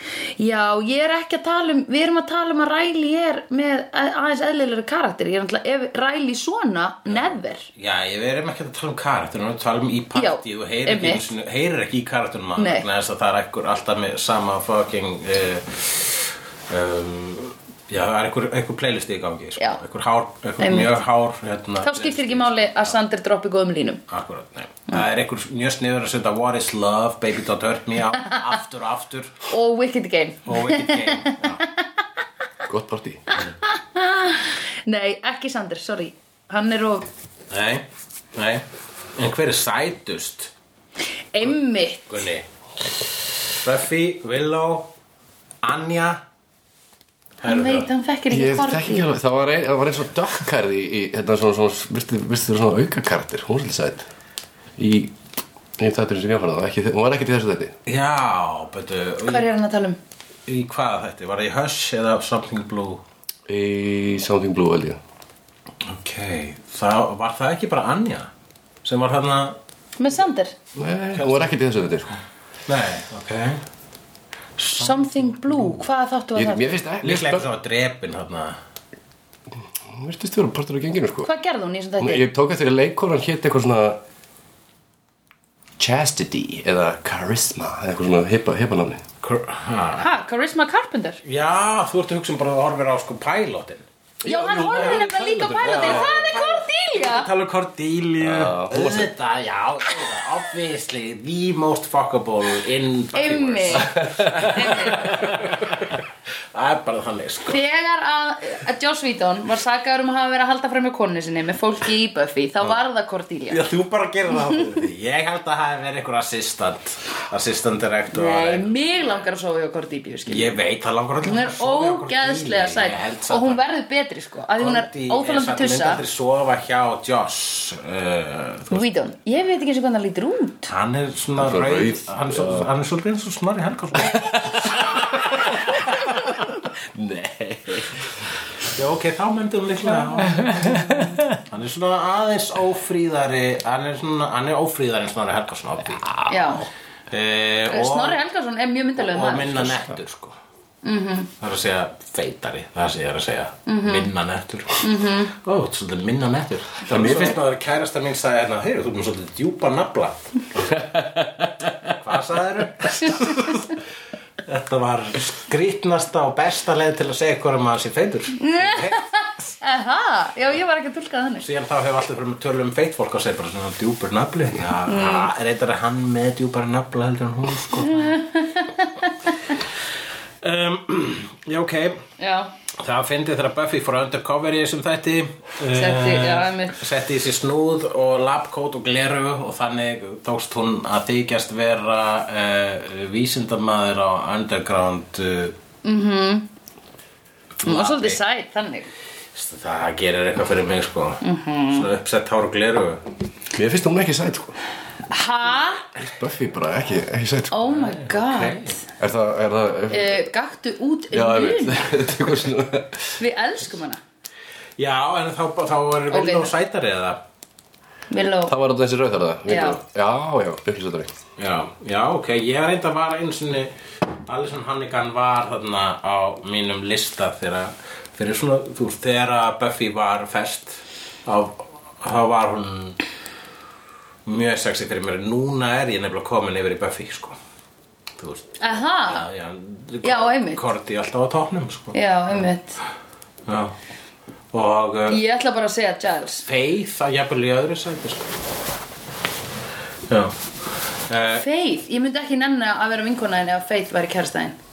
Já, ég er ekki að tala um, við erum að tala um að Riley er með aðeins eðlilegri karakter, ég er náttúrulega, ef Riley svona, never. Já, ég verðum ekki að tala um karakterinu, við tala um í partíð Já, og heyrir ekki, einmitt. einu sinni- heyrir ekki í karakterinu mann Nei. vegna þess að það er ekkur alltaf með sama fucking uh, um, Já, það er einhver, einhver playlist í gangi sko. Já. Einhver hár, einhver Einmitt. mjög hár hérna, Þá skiptir ekki máli að Sander droppi góðum línum. Akkurat, nei Það er einhver mjög sniður að setja What is love, baby don't hurt me á, Aftur og aftur og Wicked Game Og ekki game Já. Gott partí Nei, ekki Sander, sorry Hann er of Nei, nei En hver er sætust? einmitt Gunni Buffy, Willow Anja Hann veit, hann fekkir ekki Ég þekki partí ekki alveg, það var, ein, það var eins og dökkarð í, í hérna svona, svona, virtið virtið vera svona aukakardir, hún er svolítið sætt í, í þætturinn sem ég var að það, ekki, hún var ekki til þessu þætti. Já, betu Hvað er hann að tala um? Í hvað þetta? Var það í Hush eða Something Blue? Í Something Blue, held ég. Ok, þá var það ekki bara Anja sem var hérna Með Sander Nei, hún var ekkert í þessu viti sko. Nei, ok Something Blue, hvað þáttu Ég- var það? Mér finnst ekki Líklega eitthvað sem var drepin hérna Hún virtist vera partur af genginu sko. Hvað gerði hún í þessum Hún- þetta? Ég tók eftir að leikonan hétt eitthvað svona Chastity eða Charisma eða eitthvað svona hippa, hippa nafni Kr- ha. Ha, Charisma Carpenter? Já, þú ert að hugsa um bara að horfir á sko pælótin Já, hann jú, horfði já, um nefnilega líka á Carpenter, pælótin já. Það er Cordelia Tala um Cordelia Já, hún var svo- Þetta, já, auðvitað, obviously The most fuckable in fucking Einmi words. Það er bara þannig sko Þegar að, að Joss Whedon var sakaður um að hafa verið að halda fram með konu sinni með fólki í Buffy, þá var það Cordelia Já, þú bara gerir það fyrir því. Ég held að það hef verið einhver assistant Assistant director Nei, mig langar að sofa hjá Cordelia, skil Ég veit, það langar allir Hún er ógeðslega sætt og hún verður betri sko, að því hún er óþálandi Myndi tussa aldrei sofa hjá Joss uh, þú- Whedon, ég veit ekki eins og hvernig hann lítur út Hann er svona Hann er rauð, rauð, hann, er svo, hann er svolítið eins og Snorri Helgason Nei Já, ok, þá myndi hún líklega Hann er svona aðeins ófríðari Hann er, svona, hann er ófríðari en Snorri Helgason obvi. Já, uh, Snorri Helgason er mjög myndalega Ah, og maður minna nettur sko -hmm. það er að segja feitari það er að segja, er að segja minna nettur mm -hmm. ó, þú ert svolítið minna nettur það mér finnst maður kærasta mín sagði hérna heyru, þú erum svolítið djúpa nafla hvað sagðir þetta var skrýtnasta og besta leið til að segja hverja maður sé feitur Aha, já ég var ekki að tólka þannig síðan þá hefur alltaf fyrir með tölum um feit fólk og segja bara svona djúpur nafli já, mm. reyndar er hann með djúpar nafla heldur en hún sko um, já, ok Já, Það fyndið þegar Buffy fór undercover í þessum þætti Setti, eh, já, einmitt. Setti í sér snúð og labkót og gleru og þannig tókst hún að þykjast vera uh, vísindamaður á underground uh, Mhm. hún var Lapi. svolítið sætt þannig Það gerir eitthvað fyrir mig sko Mhm. Svona uppsett hár og gleru Mér finnst hún ekki sæt sko Ha? Buffy bara ekki, ekki sæt sko Oh my god Er það, er Eh, það okay. Gaktu út Já, ég veit mun. Þetta er eitthvað svona Við elskum hana Já, en þá, þá er Ok. Vildó sætari eða Villó, Það var þetta þessi rauð þar það Já. Já, já, upplýsatari Já, já, ok, ég reynda var eins og Alison Hannigan var þarna á mínum lista þegar fyrir svona, þú veist, þegar að Buffy var fest þá, þá var hún mjög sexy fyrir mér núna er ég nefnilega komin yfir í Buffy, sko þú veist, aha já, Ah. Já, einmitt. Korti alltaf á topnum, sko Já, einmitt já. og uh, Ég ætla bara að segja Giles Faith að jafnvel í öðru sæti, sko já uh, Faith, ég myndi ekki nefna að vera vinkona henni að Faith væri kærstæðin